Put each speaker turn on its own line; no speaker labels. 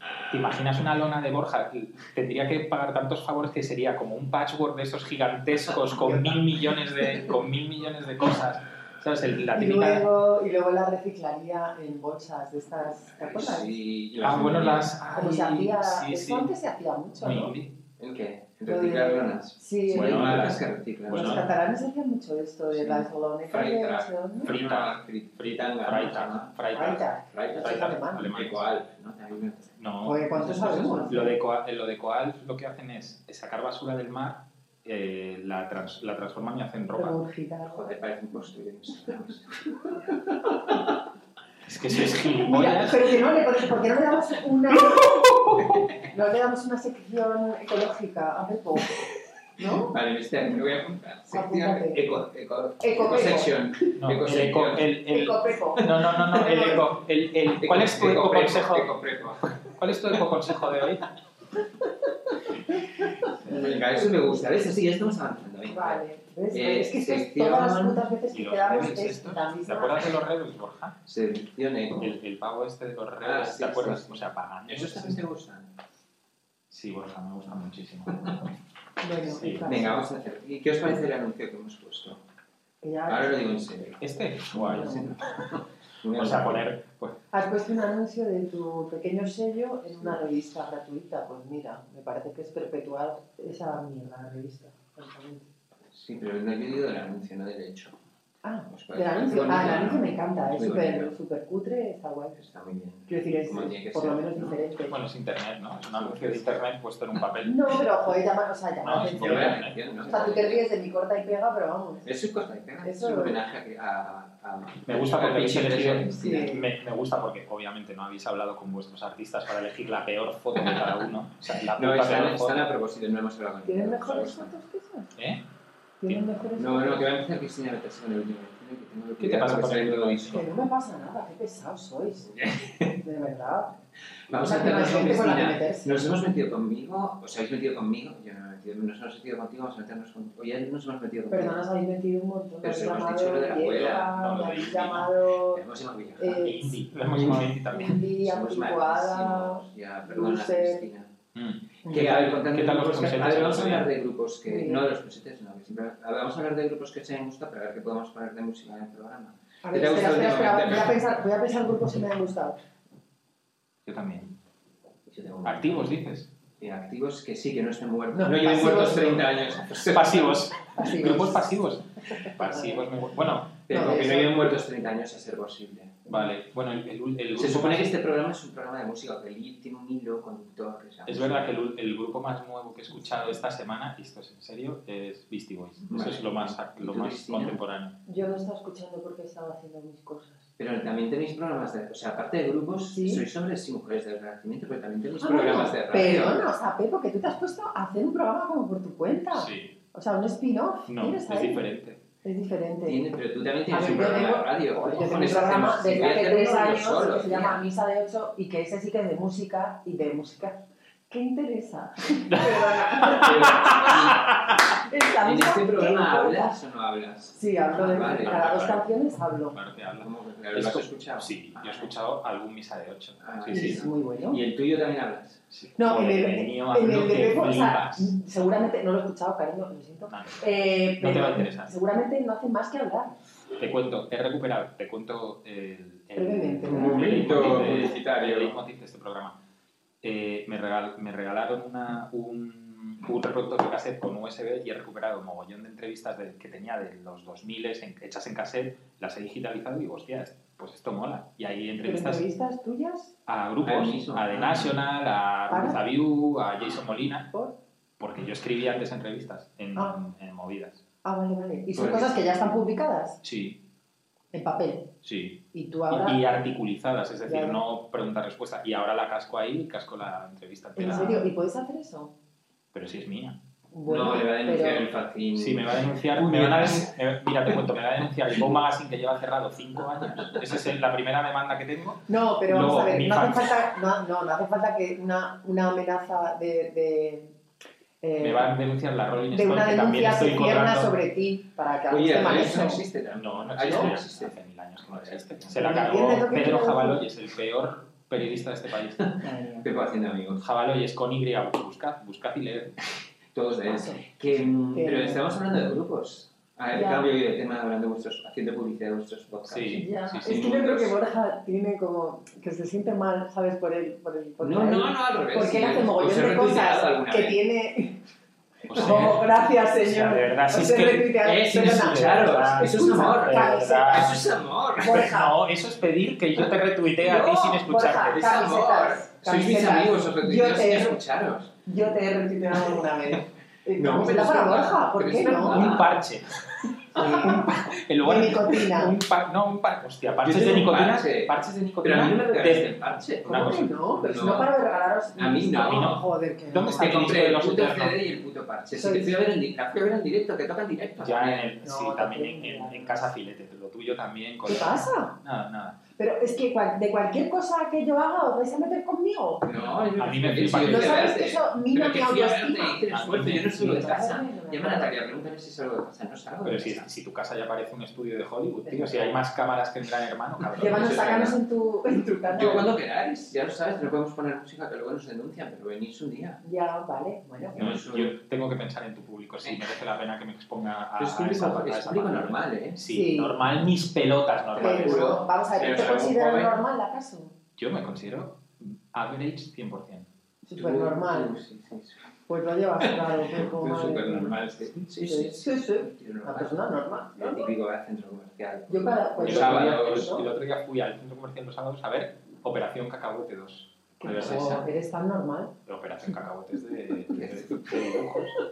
¿Te imaginas una lona de Borja? Tendría que pagar tantos favores que sería como un patchwork de estos gigantescos con mil millones de, con mil millones de cosas. ¿Sabes? El- la
Y
típica...
luego, y luego la reciclaría en bolsas de estas, ¿te acuerdas?
Sí, y
Ah, bueno, las...
Como se
ay,
hacía,
sí,
eso
sí.
antes se hacía mucho, ¿no?
Mini.
¿En qué? ¿En
Lo de-
reciclar lonas?
Sí,
Sí,
Bueno,
hay marcas
las-
que reciclan.
los
Bueno.
catalanes hacían mucho esto de
Sí.
las bolonetas de
Freitag.
¿no?
Frita.
Frit- Fritanga.
Freitag. Freitag.
Freitag.
Freitag.
Freitag. alemán.
alemán.
Ecoal, ¿no? También me-
No.
Oye, ¿cuántos sabemos?
Lo de, Coa- lo de Coal lo que hacen es eh, sacar basura del mar, eh, la, trans- la transforman y hacen ropa.
Regurgitar.
Joder, parece un postre.
Es que sois
Mira,
gilipollas.
pero que no le pones- porque no le damos una no le damos una sección ecológica a Pepo, ¿no?
Vale, mister, me voy a apuntar. Sección
Apúntate.
eco, eco,
Eco,
eco
eco.
section.
No, el eco, el, el-
Pepo, Pepo.
no, no, no, no, el eco. el- el- ¿Cuál es tu eco
preco,
consejo?
Eco preco.
¿Cuál es tu eco consejo de hoy?
Venga, eso me gusta. ¿Ves? Así ya estamos avanzando. Venga.
Vale. ¿Ves?
Eh,
es que esto es
sección-
todas las putas veces
¿Y
que
los
quedamos
Rebels
es
estos?
la
¿Te
misma.
acuerdas de los rebels, Borja?
Sección eco.
El, el pavo este de los
Ah,
rebels,
sí,
¿te acuerdas?
sí, sí.
O sea, pagando.
Esos también te gustan.
Sí, Borja, me gusta muchísimo.
Bueno,
Sí.
en plan,
Venga, vamos a hacer. ¿Y qué os parece el anuncio que hemos puesto?
que ya-
Ahora lo digo en serio.
Este, guay.
No.
sí.
Una-
O sea, poner, pues,
Has puesto un anuncio de tu pequeño sello en una revista gratuita. Pues mira, me parece que es perpetuar esa mierda de revista. francamente.
Sí, pero no, yo digo del anuncio, no del hecho. Pues
Ah,
¿Os
el
parece?
anuncio, ah, el anuncio me encanta,
Muy
es súper
bonito.
súper cutre, está guay.
Está muy bien.
Quiero decir, es
Como tiene que
por
ser,
lo menos
¿no?
diferente.
bueno, es internet, ¿no? Es un anuncio de internet puesto en un papel.
No, pero joder, llama, o sea, llama
No,
la
es
Yo
atención.
veo la canción, ¿no?
O sea, tú te ríes de mi corta y pega, pero vamos.
Eso es cosa de pena,
Eso-
es un homenaje a que- a... a-
Me gusta porque habéis elegido-
Sí.
Me, me gusta porque obviamente no habéis hablado con vuestros artistas para elegir la peor foto de cada uno. O sea, la
No,
puta
están,
peor
están
foto.
a propósito, no hemos hablado con
¿Tienen
ellos,
mejores
¿sabes?
fotos que esas?
¿Eh?
¿Tienen mejores
No,
fotos?
no, que va a empezar Cristina a meterse con el último. Tiene que tener
¿Qué te
cuidado
pasa
que
con
sale
el
todo
último
disco.
Que no me pasa nada, qué pesados sois. De verdad.
Vamos
O
a
sea, que no
hacernos
hay
con
gente con la que
Cristina.
meterse.
Nos hemos metido conmigo, os habéis metido conmigo, yo no me he metido, nos hemos metido contigo, vamos a meternos contigo. Ya nos hemos metido contigo.
Pero no nos habéis metido un montón.
Pero
Nos
si hemos
llamado
dicho lo de la
vieja,
abuela,
no, lo
me
de
habéis
India.
llamado
Hemos ido a viajar.
Eh,
Indie. Lo hemos llamado indie también.
Indy,
Somos
anticuada.
malísimos. Ya, perdona,
dulce.
Cristina.
Mm.
Que, a ver, contando
¿Qué tal los
grupos que-
conceptos?
A ver, vamos a hablar de grupos que.
Sí.
No de los presentes, no. que siempre- a ver, vamos a hablar de grupos que se han gustado para ver qué podemos poner de música en el programa.
A
¿Qué
ver,
te ha
espera,
gustado
espera, espera. Voy
últimamente?
a pensar, voy a pensar grupos que me han gustado.
Yo también.
Yo tengo un-
Activos, dices.
Y activos que sí, que no estén muertos.
No,
No, lleven
pasivos
muertos
no.
30 años.
Pasivos.
Así
Grupos
es.
pasivos. Pasivos. me gu- Bueno,
Pero
No,
Eh, que no
eso-
lleven muertos 30 años a ser posible.
vale. Bueno, el, el- el
Se
grupo
supone
más-
que este programa es un programa de música, que el hilo- tiene un hilo conductor. que llama.
Es verdad que el, el grupo más nuevo que he escuchado esta semana, y esto es en serio, es Beastie Boys. Eso
Vale.
es lo más, lo
¿Y tú,
más
Cristina?
contemporáneo.
Yo no estaba escuchando porque estaba haciendo mis cosas.
Pero también tenéis programas de. O sea, aparte de grupos,
Sí.
sois hombres y mujeres del renacimiento, pero también tenéis
Ah,
programas de radio.
Perdona, o sea, Pepo, que tú te has puesto a hacer un programa como por tu cuenta.
Sí.
O sea, un spin-off.
No,
tienes
es
ahí.
diferente.
Es diferente.
Tiene- pero tú también
A
tienes
ver,
un
yo
programa de
tengo-
radio. ¿Cómo
Yo tengo un
cojones
programa
hacemos? Si
desde
voy a
hace
hacer
tres
uno yo
años
solo,
que se
tía.
llama Misa de Ocho y que ese sí que es de música y de música. ¿Qué interesa? Perdona. Esta
¿En
música,
este
¿qué
programa
importa?
hablas o no hablas?
Sí, hablo de
Vale,
Cada
vale,
dos
vale.
canciones hablo.
Claro que habla.
¿Cómo que- ¿Lo has
Esto-
escuchado?
Sí, yo
Ah.
he escuchado algún misa de 8.
Ah,
sí,
Y
sí.
es muy bueno.
¿Y el tuyo también hablas?
sí.
No, en
Joder,
el,
el mío
en
hablo
el
que
teléfono, o sea, mm.
flipas.
seguramente, no lo he escuchado, cariño, lo siento.
Vale.
Eh,
No te va a
pero
interesar.
seguramente no hace más que hablar.
Te cuento, he recuperado, te cuento el, el,
Brevemente. Un
momento
leitmotiv de-
publicitario.
el leitmotiv de este programa. Eh, me, regal- me regalaron una, un, un reproductor de cassette con USB y he recuperado un mogollón de entrevistas de- que tenía de los 2000 en- hechas en cassette, las he digitalizado y digo, hostia, es- pues esto mola. Y hay
Pero
entrevistas
entrevistas tuyas,
a
Al
grupos,
mismo.
a The National, a
¿Para?
Ruth Aviu, a Jason Molina,
¿por?
porque yo escribía antes entrevistas en,
Ah.
en movidas.
Ah, vale, vale. Y son
Pues-
cosas que ya están publicadas
Sí,
en papel.
sí.
Y tú ahora.
y, y articulizadas, es decir,
Claro.
no pregunta-respuesta. Y ahora la casco ahí, casco la entrevista
¿En
entera.
serio? ¿Y puedes hacer eso?
Pero si es mía.
no, le va a denunciar el facín.
Sí, me va a denunciar.
Uy,
me van a
mira.
denun- me- mira, te cuento, me va a denunciar el Vogue Magazine que lleva cerrado cinco años. Esa es el- la primera demanda que tengo.
No, pero
Luego,
vamos a ver,
mi
no hace,
fan-
falta, no, no, no hace falta que una, una amenaza de, de, eh,
Me va a denunciar la Rolling
de
Stone,
una
que también
denuncia
estoy
cisterna
cobrando.
sobre ti para que
Oye,
te
pero eso no
manejes.
existe también.
No, no
Ah, eso
existe.
no existe.
Hace mil años que no
Joder.
existe. Se la
¿Me entiendes
cargó
lo que
Pedro
quiero
Jabaloy, es el peor periodista de este país.
Te puedo haciendo amigos.
Jabaloy es con Y, buscad, buscad y leed.
Todos de eso. Que, mm,
Que-
pero estamos hablando de grupos. A ver,
Ya.
cambio de tema hablando de vuestros, haciendo publicidad de vuestros podcasts.
Sí,
Ya,
sí,
es
sí.
que yo creo que Borja tiene como que se siente mal, ¿sabes? Por él, por el
No, no, no, al revés.
Porque él
Sí, pues,
hace
os
mogollón
he
de
retuiteado
cosas
alguna
que
vez. Pues
tiene.
O sea,
Oh, gracias,
o sea,
señor.
de verdad, si
Os
es
he
que...
retuiteado,
eh, si
perdona.
no Claro, eso es amor,
de
claro,
verdad.
Eso es amor.
Borja.
No, eso es pedir que yo te retuitee a ti
No,
sin escucharte.
Es
Borja.
amor.
Camisetas,
Sois mis
camisetas.
amigos, os retuiteo
Yo
sin
te-
escucharos.
Yo te he retuiteado alguna vez. Eh,
No,
pues
pero
da
es
para
verdad,
Borja, ¿por
pero
qué
es
no?
verdad.
Un parche. En lugar
De nicotina.
Un par- no, un parche. Hostia,
Yo
parches de
tengo un
nicotina.
parche.
Parches de
Pero a
nicotina.
mí no me regalaste
desde-
el parche.
Una
¿Cómo que no? Pero si
No.
no paro de regalaros.
A mí
A mí no.
no.
Joder, que no.
¿Dónde está?
Te compré el
Disco de
puto
los Eternos.
CD y el puto parche. Si
Soy-
te fui a ver en, di- la fui a ver en directo, que toca en directo.
Ya en el-
No,
sí,
no
también en,
tiene
en-
nada.
en casa filete. Lo tuyo también. Con
¿Qué pasa?
Nada, nada.
Pero es que cual- de cualquier cosa que yo haga os vais a meter conmigo.
No, yo
A mí me
fui-
flipa
sí,
que-
yo
¿No
fui a
sabes
verte.
que eso mina
Pero
mi
que fui a verte
autoestima?
y hice el esfuerzo, yo no salgo de casa.
Sí.
Llama a Natalia, pregúntale si salgo de casa. No salgo de
Pero si,
casa.
si tu casa ya parece un estudio de Hollywood, tío. Si hay más cámaras que en Gran Hermano, cabrón.
Llévanos,
Eso es
sácanos
verdad.
en tu, en tu canal.
Yo cuando queráis, ya lo sabes, no podemos poner música que luego nos denuncian, pero venís un día.
Ya, vale, bueno.
No, yo tengo que pensar en tu público. Si merece la pena que me exponga a,
Pero es
a Ah, esa- a
público, es
esa
público
manera.
normal, ¿eh?
Sí,
Sí.
normal, mis pelotas normales.
Pero-
Pero, vamos a
pero
ver, ¿te
es algo
consideras
joven.
normal acaso?
Yo me considero average 100%.
Súper normal.
Tú- Sí, sí, sí.
Pues lo llevas claro, pues
Tú
como
súper
madre.
normal, sí. Sí, sí, sí. Ah, pues
Sí, sí.
Tío
Una
normal.
persona normal.
El típico de centro comercial.
Yo cada- pues-
el,
Los
otro día,
sábados.
el- el otro día fui al centro comercial los sábados a ver Operación Cacahuete 2.
Qué
Pero es
joder,
esa.
eres tan normal.
De Operación Cacahuete es de, de- de dibujos.